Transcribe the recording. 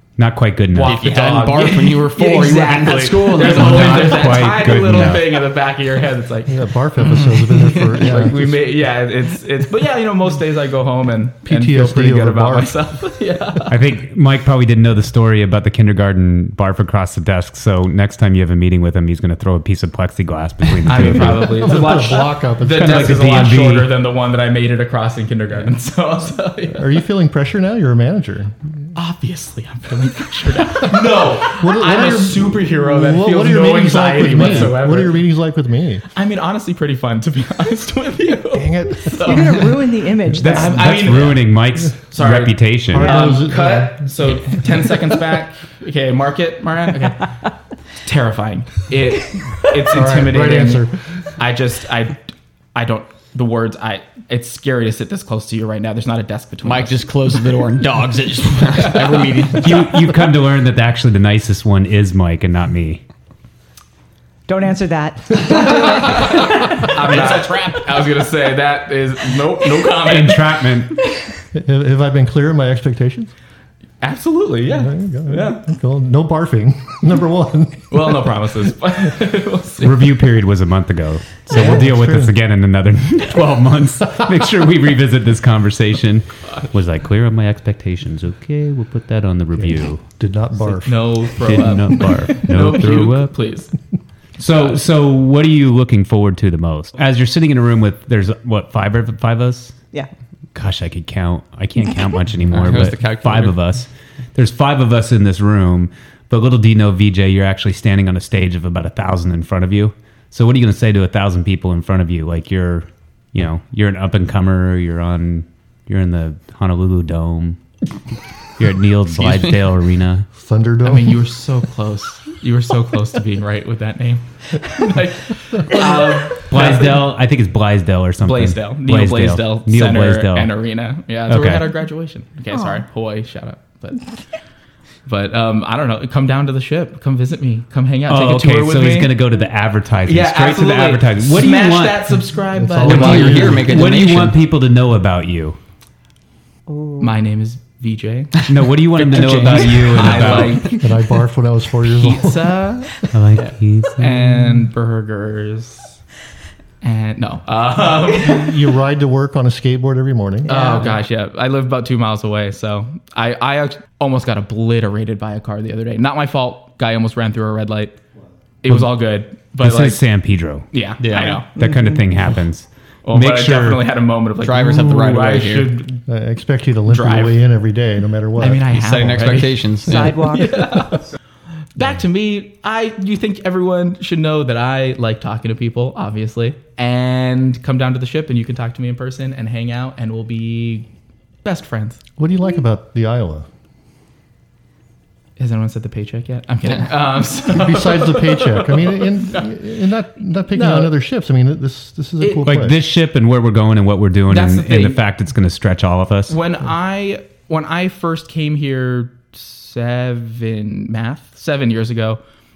Not quite good enough. walk the you hadn't dog. barfed when you were four, you wouldn't have exactly. that school and There's there's always not there's that quite tiny good little enough. thing in the back of your head. It's like, Yeah, that barf episode's been there for yeah, like we may, yeah, it's it's, but yeah, you know, most days I go home and, and feel PTSD pretty good over about barf. myself. yeah, I think Mike probably didn't know the story about the kindergarten barf across the desk. So next time you have a meeting with him, he's going to throw a piece of plexiglass between the I two of mean, you. probably it's a Put lot. a block up. It's the kinda desk like is the a lot DMV. shorter than the one that I made it across in kindergarten. So, so, yeah. Are you feeling pressure now? You're a manager. obviously, I'm feeling pressure now. no, are- what I'm are a your- superhero that What- feels what are your no meetings like anxiety with me? whatsoever. What are your meetings like with me? I mean, honestly, pretty fun to be honest with you. Dang it. You're going to ruin the image. That's, that- I'm- I that's mean- ruining Mike's Sorry. reputation. Are Um, those- cut. So ten seconds back. Okay, mark it, Mariah. Okay. Terrifying. It it's intimidating. right answer. I just I I don't the words I it's scary to sit this close to you right now. There's not a desk between Mike us. just closes the door and dogs it just every meeting. you, you've come to learn that actually the nicest one is Mike and not me. Don't answer that. I'm not, a trap. I was gonna say that is nope, no comment. Entrapment. Have, have I been clear in my expectations? Absolutely, yeah. There you go. Yeah. Cool. No barfing. Number one. Well, no promises. but we'll see. Review period was a month ago. So we'll deal with this again in another 12 months. Make sure we revisit this conversation. Was I clear on my expectations? Okay, we'll put that on the review. Did not barf. No throw Did up. not barf. No, No, throw puke, up. please. So, so what are you looking forward to the most? As you're sitting in a room with, there's what five of five of us. Yeah. Gosh, I could count. I can't count much anymore. Here's but the calculator. five of us. There's five of us in this room. But little do you know, VJ, you're actually standing on a stage of about a thousand in front of you. So, what are you going to say to a thousand people in front of you? Like you're, you know, you're an up and comer. You're on. You're in the Honolulu Dome. You're at Neil Slidedale Arena. Thunderdome. I mean, you were so close. You were so close to being right with that name. like, um, Blaisdell, I think it's Blaisdell or something. Blaisdell, Neil Blaisdell, Neil Center Blaisdell. and Arena. Yeah, that's where we Okay. had our graduation. Okay, sorry, Hawaii, shout out. But but um, I don't know. Come down to the ship. Come visit me. Come hang out. Oh, take a okay. tour with so me. he's going to go to the advertising. yeah, straight absolutely. to the advertising. What Smash do you want? that subscribe That's all button. about While you're you. here, make a what do you donation. want people to know about you? My name is VJ. No, what do you want them to know about you and about? I like and I barfed when I was four years old. pizza I like pizza. and burgers. And no, um, You ride to work on a skateboard every morning. Oh gosh, yeah. I live about two miles away, so I I act- almost got obliterated by a car the other day. Not my fault. Guy almost ran through a red light. It was all good, but this like, is San Pedro. yeah, I know. That kind of thing happens. Well, Make Oh, but I sure. definitely had a moment of like, Drivers have the right "Ooh, of way I here." should. I expect you to limp Drive. your way in every day, no matter what. I mean, I have Setting already. expectations. Yeah. Sidewalk. Back to me. I you think everyone should know that I like talking to people, obviously, and come down to the ship and you can talk to me in person and hang out, and we'll be best friends. what do you like about the Iowa? Has anyone said the paycheck yet? I'm kidding. Um, so- Besides the paycheck, I mean, and, and not not picking No. on other ships. I mean, this this is a It- cool like place. this ship and where we're going and what we're doing That's and the and the thing. fact it's going to stretch all of us. when I when I first came here seven math seven years ago,